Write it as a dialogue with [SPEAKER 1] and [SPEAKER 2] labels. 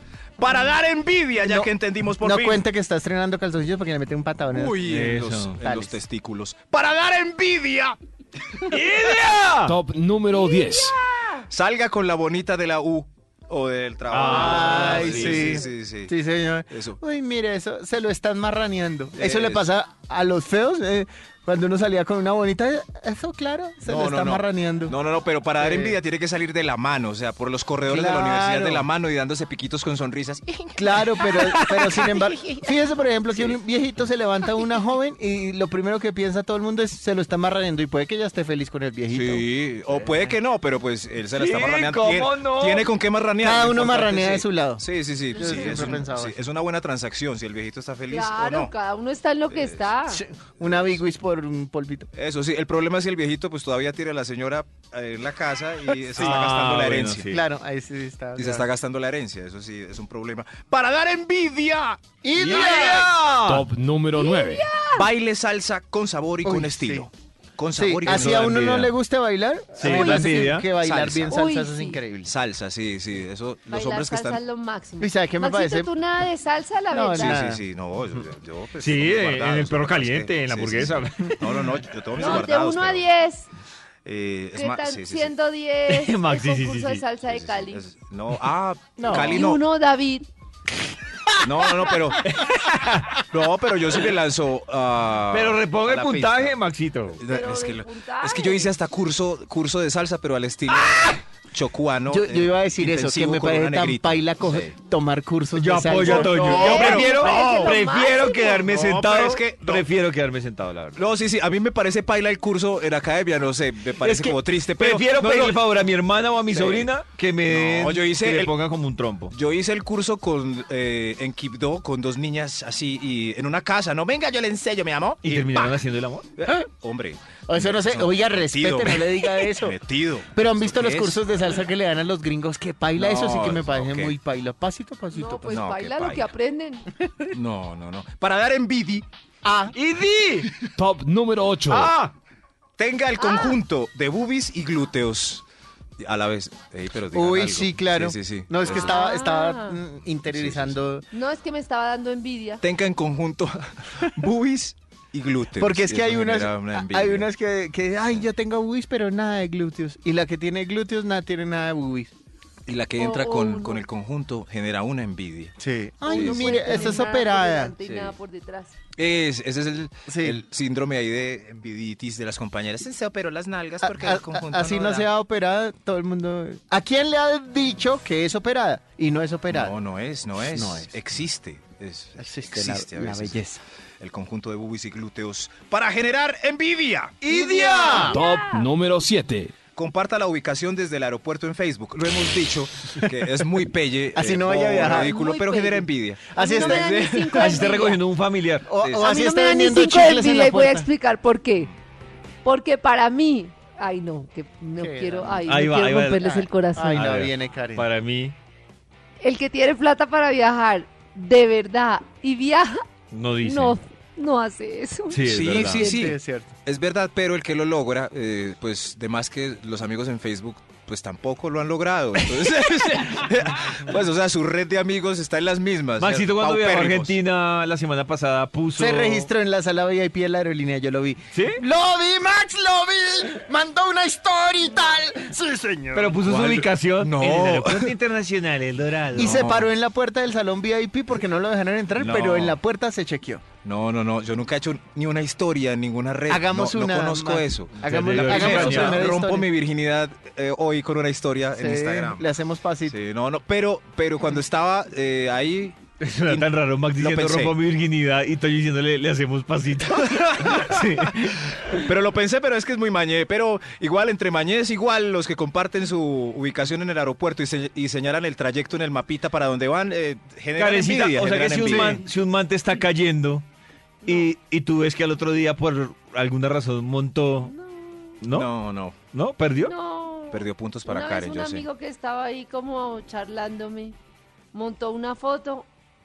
[SPEAKER 1] para dar envidia, ya
[SPEAKER 2] No,
[SPEAKER 1] que entendimos por
[SPEAKER 2] no
[SPEAKER 1] fin.
[SPEAKER 2] cuenta que está estrenando calzoncillos porque le mete un patadón. en el-
[SPEAKER 1] Uy, en
[SPEAKER 3] Eso.
[SPEAKER 1] los, en los
[SPEAKER 2] Tales.
[SPEAKER 1] testículos. Para dar envidia,
[SPEAKER 3] ¡Idia!
[SPEAKER 4] Top número 10.
[SPEAKER 1] salga con la bonita de la U o del trabajo.
[SPEAKER 2] Ay,
[SPEAKER 1] sí,
[SPEAKER 2] Ah, sí.
[SPEAKER 1] sí, sí.
[SPEAKER 2] Sí, señor.
[SPEAKER 1] Eso. Eh,
[SPEAKER 2] Uy, mire, eso se lo están marraneando. Eso le
[SPEAKER 1] Eso.
[SPEAKER 2] pasa a los feos eh, cuando uno salía con una bonita. Eso, claro, se lo están marraneando.
[SPEAKER 1] No, no, no, pero para dar
[SPEAKER 2] Eh.
[SPEAKER 1] envidia tiene que salir de la mano, o sea, por los corredores de la
[SPEAKER 2] Claro.
[SPEAKER 1] universidad de la mano y dándose piquitos con sonrisas.
[SPEAKER 2] Claro, pero, pero sin embargo, fíjese por ejemplo que un viejito se levanta a una joven y lo primero que piensa todo el mundo es se lo está marraneando y puede que ella esté feliz con el viejito.
[SPEAKER 1] Sí, o puede que no, pero pues él se la está
[SPEAKER 3] Sí,
[SPEAKER 1] marraneando.
[SPEAKER 3] ¿cómo
[SPEAKER 1] tiene,
[SPEAKER 3] no?
[SPEAKER 1] tiene con qué marranear.
[SPEAKER 2] Cada
[SPEAKER 1] lo
[SPEAKER 2] uno
[SPEAKER 1] importante,
[SPEAKER 2] marranea
[SPEAKER 1] sí.
[SPEAKER 2] de su lado.
[SPEAKER 1] Sí, sí, sí. sí,
[SPEAKER 2] siempre
[SPEAKER 1] es, un-
[SPEAKER 2] pensaba
[SPEAKER 1] sí,
[SPEAKER 2] eso.
[SPEAKER 1] es una buena transacción si el viejito está feliz
[SPEAKER 5] claro,
[SPEAKER 1] o no.
[SPEAKER 5] cada uno está en lo que está.
[SPEAKER 2] Sí, Una biguis por un polvito.
[SPEAKER 1] Eso sí, el problema es si el viejito pues todavía tiene a la señora eh, en la casa y se está
[SPEAKER 3] Ah,
[SPEAKER 1] gastando la
[SPEAKER 3] bueno,
[SPEAKER 1] herencia.
[SPEAKER 3] Sí.
[SPEAKER 2] Claro, ahí sí está.
[SPEAKER 1] Y se está gastando la herencia, eso sí, es un problema. ¡Para dar envidia!
[SPEAKER 4] Top número 9.
[SPEAKER 1] Baile salsa con sabor y
[SPEAKER 2] Uy,
[SPEAKER 1] con
[SPEAKER 2] sí.
[SPEAKER 1] estilo. Con
[SPEAKER 2] Sí,
[SPEAKER 1] sabor y con
[SPEAKER 2] así a
[SPEAKER 3] da
[SPEAKER 2] uno no
[SPEAKER 3] envidia.
[SPEAKER 2] le gusta bailar,
[SPEAKER 3] Sí,
[SPEAKER 2] a mí me
[SPEAKER 3] da
[SPEAKER 2] parece que-
[SPEAKER 3] envidia.
[SPEAKER 2] que bailar
[SPEAKER 1] Salsa.
[SPEAKER 2] bien salsa
[SPEAKER 5] Uy,
[SPEAKER 2] es
[SPEAKER 5] sí.
[SPEAKER 2] increíble.
[SPEAKER 1] Salsa, sí, sí, eso, los
[SPEAKER 5] Bailar
[SPEAKER 1] hombres que
[SPEAKER 5] salsa
[SPEAKER 1] están...
[SPEAKER 5] es lo máximo.
[SPEAKER 2] ¿Y sabe qué me
[SPEAKER 5] Maxito,
[SPEAKER 2] parece?
[SPEAKER 5] tú nada de salsa, la
[SPEAKER 2] No,
[SPEAKER 5] verdad.
[SPEAKER 1] Sí,
[SPEAKER 2] Nada.
[SPEAKER 1] sí, sí, no, yo, yo, pues,
[SPEAKER 3] Sí, eh,
[SPEAKER 1] tengo mis
[SPEAKER 3] en
[SPEAKER 1] guardados,
[SPEAKER 3] el perro
[SPEAKER 1] ¿no?
[SPEAKER 3] caliente, en la
[SPEAKER 1] Sí, sí,
[SPEAKER 3] hamburguesa.
[SPEAKER 1] sí. No, no, no, yo tengo mis
[SPEAKER 5] No, de
[SPEAKER 1] guardados.
[SPEAKER 5] 1 a
[SPEAKER 1] pero,
[SPEAKER 5] 10.
[SPEAKER 1] eh, es
[SPEAKER 5] ¿Qué
[SPEAKER 1] ma-
[SPEAKER 5] tan
[SPEAKER 1] sí, sí, sí.
[SPEAKER 5] siendo 10? el
[SPEAKER 3] Maxi, sí, sí,
[SPEAKER 5] concurso de
[SPEAKER 3] sí.
[SPEAKER 5] salsa
[SPEAKER 1] Sí,
[SPEAKER 5] de
[SPEAKER 1] sí,
[SPEAKER 5] Cali.
[SPEAKER 1] es- no, ah,
[SPEAKER 2] No.
[SPEAKER 1] Cali
[SPEAKER 5] Y
[SPEAKER 1] no.
[SPEAKER 5] uno, David.
[SPEAKER 1] No, no, no, pero. No, pero yo sí le lanzo. ah,
[SPEAKER 3] Pero reponga
[SPEAKER 1] a
[SPEAKER 3] el
[SPEAKER 1] la
[SPEAKER 3] puntaje,
[SPEAKER 1] pista.
[SPEAKER 3] Maxito.
[SPEAKER 5] Pero
[SPEAKER 1] es, que,
[SPEAKER 5] del
[SPEAKER 1] lo-
[SPEAKER 5] puntaje.
[SPEAKER 1] es que yo hice hasta curso, curso de salsa, pero al estilo chocuano.
[SPEAKER 2] yo, yo
[SPEAKER 1] eh,
[SPEAKER 2] iba a decir eso, que
[SPEAKER 1] intensivo
[SPEAKER 2] me
[SPEAKER 1] con una
[SPEAKER 2] parece tan
[SPEAKER 1] negrita.
[SPEAKER 2] paila coger-
[SPEAKER 1] Sí.
[SPEAKER 2] tomar cursos
[SPEAKER 3] Yo
[SPEAKER 2] de salsa.
[SPEAKER 3] apoyo a Toño.
[SPEAKER 1] No,
[SPEAKER 3] Yo
[SPEAKER 1] pero-
[SPEAKER 3] prefiero,
[SPEAKER 5] No.
[SPEAKER 3] prefiero
[SPEAKER 5] No,
[SPEAKER 3] quedarme
[SPEAKER 1] pero
[SPEAKER 3] sentado.
[SPEAKER 1] es que- no.
[SPEAKER 3] Prefiero quedarme sentado, la verdad.
[SPEAKER 1] No, sí, sí, a mí me parece paila el curso en academia, no sé, me parece
[SPEAKER 3] Es que
[SPEAKER 1] como triste, pero.
[SPEAKER 3] Prefiero
[SPEAKER 1] no,
[SPEAKER 3] pedirle
[SPEAKER 1] no,
[SPEAKER 3] el favor a mi hermana o a mi
[SPEAKER 1] Sí.
[SPEAKER 3] sobrina que me den,
[SPEAKER 1] No, yo hice
[SPEAKER 3] que le
[SPEAKER 1] el-
[SPEAKER 3] pongan como un trompo.
[SPEAKER 1] Yo hice el curso con, eh, en Quibdó con dos niñas así y en una casa. No, venga, yo le enseño, mi amor.
[SPEAKER 3] ¿Y ¿Ah? terminaron haciendo el amor?
[SPEAKER 1] Hombre.
[SPEAKER 2] O eso no sé, oiga, respete,
[SPEAKER 1] Metido.
[SPEAKER 2] no le diga eso.
[SPEAKER 1] Metido.
[SPEAKER 2] Pero han visto
[SPEAKER 1] ¿Eso
[SPEAKER 2] los
[SPEAKER 1] qué es?
[SPEAKER 2] cursos de salsa que le dan a los gringos que paila, eso sí que me
[SPEAKER 1] No,
[SPEAKER 2] parece
[SPEAKER 1] ok.
[SPEAKER 2] muy paila. Pasito, pasito,
[SPEAKER 5] No,
[SPEAKER 2] pasito.
[SPEAKER 5] pues
[SPEAKER 1] No, qué
[SPEAKER 5] baila lo que
[SPEAKER 1] baila.
[SPEAKER 5] aprenden.
[SPEAKER 1] No, no, no. Para dar envidia,
[SPEAKER 3] ¡Y di!
[SPEAKER 4] Top número 8.
[SPEAKER 3] ¡Ah!
[SPEAKER 1] tenga el conjunto de boobies y glúteos a la vez. Ey, pero digan
[SPEAKER 2] Uy,
[SPEAKER 1] algo.
[SPEAKER 2] sí, claro.
[SPEAKER 1] Sí, sí, sí.
[SPEAKER 2] No, es
[SPEAKER 1] Sí,
[SPEAKER 2] que
[SPEAKER 1] sí.
[SPEAKER 2] estaba,
[SPEAKER 5] Ah.
[SPEAKER 2] estaba mm, interiorizando.
[SPEAKER 5] No, es que me estaba dando envidia.
[SPEAKER 1] Tenga en conjunto boobies y glúteos.
[SPEAKER 2] Porque es
[SPEAKER 1] Y
[SPEAKER 2] que
[SPEAKER 1] eso
[SPEAKER 2] hay
[SPEAKER 1] genera
[SPEAKER 2] unas,
[SPEAKER 1] una envidia.
[SPEAKER 2] hay unas que, que, ay, yo tengo boobies, pero nada de glúteos. Y la que tiene glúteos, nada tiene nada de boobies.
[SPEAKER 1] Y la que
[SPEAKER 5] O-
[SPEAKER 1] entra
[SPEAKER 5] o
[SPEAKER 1] con,
[SPEAKER 5] uno.
[SPEAKER 1] con el conjunto genera una envidia.
[SPEAKER 2] Sí. Ay,
[SPEAKER 1] Sí,
[SPEAKER 2] no,
[SPEAKER 1] sí.
[SPEAKER 2] mire,
[SPEAKER 5] puede
[SPEAKER 2] esta
[SPEAKER 5] tener
[SPEAKER 2] es
[SPEAKER 5] nada por
[SPEAKER 2] operada.
[SPEAKER 5] delante y
[SPEAKER 1] Sí.
[SPEAKER 5] nada por detrás.
[SPEAKER 1] Es, ese es el,
[SPEAKER 2] Sí.
[SPEAKER 1] el síndrome ahí de enviditis de las compañeras. Se operó las nalgas
[SPEAKER 2] A-
[SPEAKER 1] porque
[SPEAKER 2] a-
[SPEAKER 1] el conjunto
[SPEAKER 2] a- así no,
[SPEAKER 1] da.
[SPEAKER 2] sea operada, todo el mundo. ¿A quién le ha dicho que es operada y no es operada?
[SPEAKER 1] No, no es, no es.
[SPEAKER 2] No es.
[SPEAKER 1] Existe. es-
[SPEAKER 2] Existe,
[SPEAKER 1] existe,
[SPEAKER 2] la-
[SPEAKER 1] a
[SPEAKER 2] la
[SPEAKER 1] veces.
[SPEAKER 2] belleza.
[SPEAKER 1] El conjunto de bubis y glúteos para generar envidia.
[SPEAKER 2] ¡Idia!
[SPEAKER 4] Top número 7.
[SPEAKER 1] Comparta la ubicación desde el aeropuerto en Facebook. Lo hemos dicho, que es muy pelle.
[SPEAKER 2] Así no vaya a
[SPEAKER 1] bobo,
[SPEAKER 2] viajar.
[SPEAKER 1] ridículo,
[SPEAKER 5] Muy
[SPEAKER 1] pero genera
[SPEAKER 5] pelle.
[SPEAKER 1] envidia.
[SPEAKER 2] Así
[SPEAKER 5] A mí no
[SPEAKER 2] está.
[SPEAKER 5] me dan ni cinco de
[SPEAKER 3] Así está
[SPEAKER 5] envidia.
[SPEAKER 3] recogiendo un familiar.
[SPEAKER 2] O,
[SPEAKER 1] Sí,
[SPEAKER 2] o
[SPEAKER 1] sí.
[SPEAKER 5] A
[SPEAKER 2] así
[SPEAKER 5] mí no
[SPEAKER 2] está
[SPEAKER 5] me dan ni
[SPEAKER 2] vendiendo
[SPEAKER 5] cinco de
[SPEAKER 2] chicles en
[SPEAKER 5] envidia
[SPEAKER 2] la
[SPEAKER 5] y voy a
[SPEAKER 2] puerta.
[SPEAKER 5] explicar por qué. Porque para mí, ay no, que no
[SPEAKER 2] Qué
[SPEAKER 5] quiero,
[SPEAKER 2] grande.
[SPEAKER 5] ay,
[SPEAKER 3] Ahí
[SPEAKER 5] no
[SPEAKER 3] va, ahí
[SPEAKER 5] quiero
[SPEAKER 3] va.
[SPEAKER 5] romperles el corazón.
[SPEAKER 2] Ay,
[SPEAKER 3] A
[SPEAKER 2] no
[SPEAKER 3] ver.
[SPEAKER 2] viene Karen.
[SPEAKER 3] Para mí,
[SPEAKER 5] El que tiene plata para viajar, de verdad, y viaja,
[SPEAKER 3] no dice.
[SPEAKER 5] no, no hace eso.
[SPEAKER 3] Sí, es
[SPEAKER 1] Sí,
[SPEAKER 3] verdad.
[SPEAKER 1] sí,
[SPEAKER 2] Sí, es cierto.
[SPEAKER 1] Es verdad, pero el que lo logra, eh, pues de más que los amigos en Facebook, pues tampoco lo han logrado. Entonces, pues o sea, su red de amigos está en las mismas.
[SPEAKER 3] Maxito, cuando viajó a
[SPEAKER 1] Paupérrimos.
[SPEAKER 3] Argentina la semana pasada, puso.
[SPEAKER 2] Se registró en la sala VIP de la aerolínea, yo lo vi.
[SPEAKER 3] ¿Sí?
[SPEAKER 2] ¡Lo vi, Max, lo vi! ¡Mandó una historia y tal! ¡Sí, señor!
[SPEAKER 3] Pero puso su
[SPEAKER 1] ¿Cuál?
[SPEAKER 3] ubicación
[SPEAKER 1] No.
[SPEAKER 3] en el aeropuerto internacional, El Dorado.
[SPEAKER 2] y se paró en la puerta del salón VIP porque no lo dejaron entrar,
[SPEAKER 1] No.
[SPEAKER 2] pero en la puerta se chequeó.
[SPEAKER 1] No, no, no, yo nunca he hecho ni una historia en ninguna red.
[SPEAKER 2] Hagamos
[SPEAKER 1] no,
[SPEAKER 2] una.
[SPEAKER 1] No conozco
[SPEAKER 2] Max.
[SPEAKER 1] eso.
[SPEAKER 2] Hagamos, la
[SPEAKER 3] Ya le dio
[SPEAKER 2] hagamos
[SPEAKER 3] la
[SPEAKER 2] la
[SPEAKER 3] historia.
[SPEAKER 2] primera
[SPEAKER 1] rompo mi
[SPEAKER 2] historia.
[SPEAKER 1] virginidad eh, hoy con una historia en
[SPEAKER 2] Sí,
[SPEAKER 1] Instagram.
[SPEAKER 2] Le hacemos pasito.
[SPEAKER 1] Sí, no, no, pero, pero cuando estaba eh, ahí,
[SPEAKER 3] Suena tan raro, Max
[SPEAKER 1] Lo
[SPEAKER 3] diciendo
[SPEAKER 1] pensé.
[SPEAKER 3] rompo mi virginidad y estoy diciéndole, le hacemos pasito. sí.
[SPEAKER 1] pero lo pensé, pero es que es muy mañé, pero igual entre mañés, igual los que comparten su ubicación en el aeropuerto y, se- y señalan el trayecto en el mapita para donde van, eh, generan
[SPEAKER 3] Karencita,
[SPEAKER 1] envidia,
[SPEAKER 3] o sea que
[SPEAKER 1] generan
[SPEAKER 3] si un,
[SPEAKER 1] envidia.
[SPEAKER 3] man, si un man te está cayendo y, y tú ves que al otro día por alguna razón montó. ¿No? ¿No?
[SPEAKER 1] No, no,
[SPEAKER 3] ¿Perdió?
[SPEAKER 5] No.
[SPEAKER 1] perdió puntos para
[SPEAKER 5] Una
[SPEAKER 1] Karen,
[SPEAKER 5] vez un
[SPEAKER 1] yo
[SPEAKER 5] amigo que estaba ahí como charlándome montó una foto